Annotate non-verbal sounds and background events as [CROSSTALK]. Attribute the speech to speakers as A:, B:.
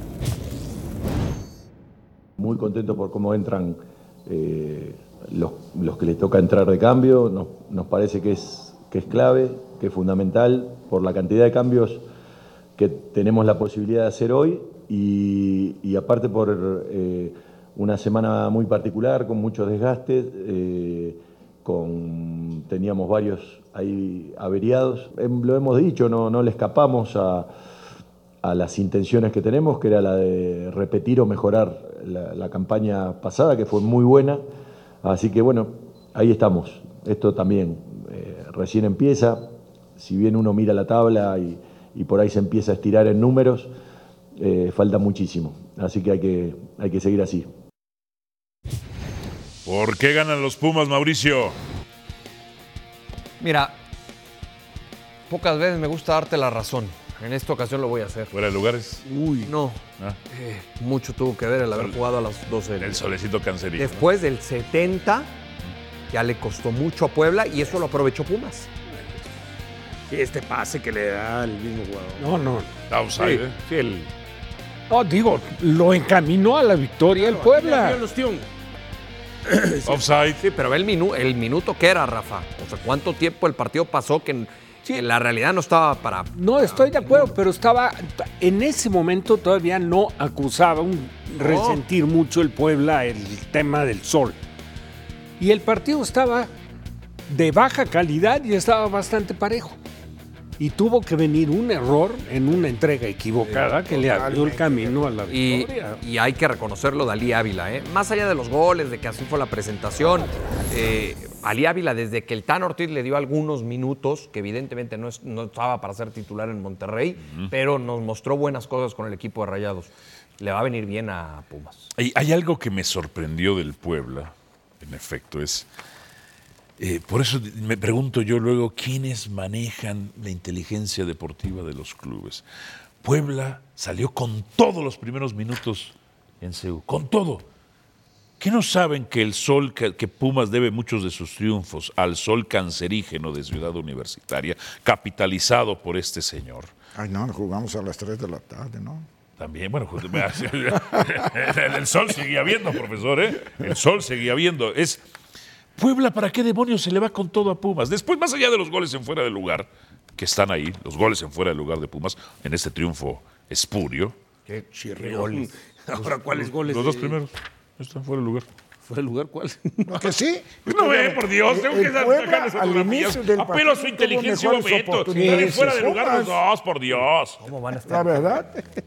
A: Muy contento por cómo entran eh, los, los que les toca entrar de cambio. Nos, nos parece que es, que es clave, que es fundamental por la cantidad de cambios que tenemos la posibilidad de hacer hoy y, y aparte por eh, una semana muy particular con muchos desgastes. eh, con, teníamos varios ahí averiados. Em, Lo hemos dicho, no, no le escapamos a, a las intenciones que tenemos, que era la de repetir o mejorar la, la campaña pasada, que fue muy buena. Así que bueno, ahí estamos. Esto también eh, recién empieza. Si bien uno mira la tabla y, y por ahí se empieza a estirar en números, eh, falta muchísimo. Así que hay que, hay que seguir así.
B: ¿Por qué ganan los Pumas, Mauricio?
C: Mira, pocas veces me gusta darte la razón. En esta ocasión lo voy a hacer.
B: Fuera de lugares.
C: No,
B: Ah,
C: eh, mucho tuvo que ver el haber jugado a las 12 del
B: El solecito cancerígeno.
C: Después del 70, ya le costó mucho a Puebla y eso lo aprovechó Pumas.
D: Este pase que le da el mismo jugador.
E: No, no.
B: Outside, ¿eh?
D: Sí, el.
E: No, digo, lo encaminó a la victoria el
D: Mira,
E: Puebla.
D: los tíos.
B: [COUGHS] Offside.
C: Sí, pero ve el, minu- el minuto que era, Rafa. O sea, ¿cuánto tiempo el partido pasó que, en- que la realidad no estaba para.
E: No, estoy de acuerdo, pero estaba. En ese momento todavía no acusaba un resentir mucho el Puebla el tema del sol. Y el partido estaba de baja calidad y estaba bastante parejo. Y tuvo que venir un error en una entrega equivocada que le abrió el camino a la
C: Y,
E: victoria.
C: y hay que reconocerlo de Ali Ávila, ¿eh? más allá de los goles, de que así fue la presentación. eh, Ali Ávila, desde que el Tan Ortiz le dio algunos minutos, que evidentemente no, es- no estaba para ser titular en Monterrey, pero nos mostró buenas cosas con el equipo de Rayados. Le va a venir bien a Pumas.
B: Hay, hay algo que me sorprendió del Puebla, en efecto, es. eh, por eso me pregunto yo luego quiénes manejan la inteligencia deportiva de los clubes. Puebla salió con todos los primeros minutos en CEU, con todo. ¿Qué no saben que el sol, que, que Pumas debe muchos de sus triunfos al sol cancerígeno de Ciudad Universitaria, capitalizado por este señor?
F: Ay, no, jugamos a las 3 de la tarde, ¿no?
B: También, bueno, justo- [LAUGHS]
F: [LAUGHS]
B: el, el sol seguía viendo, profesor, ¿eh? El sol seguía viendo. Es Puebla, ¿para qué demonios se le va con todo a Pumas? Después, más allá de los goles en fuera de lugar, que están ahí, los goles en fuera de lugar de Pumas, en este triunfo espurio.
D: Qué
B: goles.
D: [LAUGHS] Ahora, ¿cuáles
B: Los-
D: goles?
B: los dos
D: de-
B: primeros. Están fuera de lugar.
D: ¿Fuera de lugar cuál?
F: que sí.
B: [LAUGHS] Pues No ve, por Dios, tengo que
F: El Puebla,
B: sacarles
F: al inicio
B: Apelo
F: del
B: a
F: partido,
B: su
F: tuvo
B: inteligencia un
F: mejores
B: momento. Están en
F: oportunidades.
B: fuera de lugar los
F: Pumas.
B: dos, por Dios.
C: ¿Cómo van a
F: La verdad,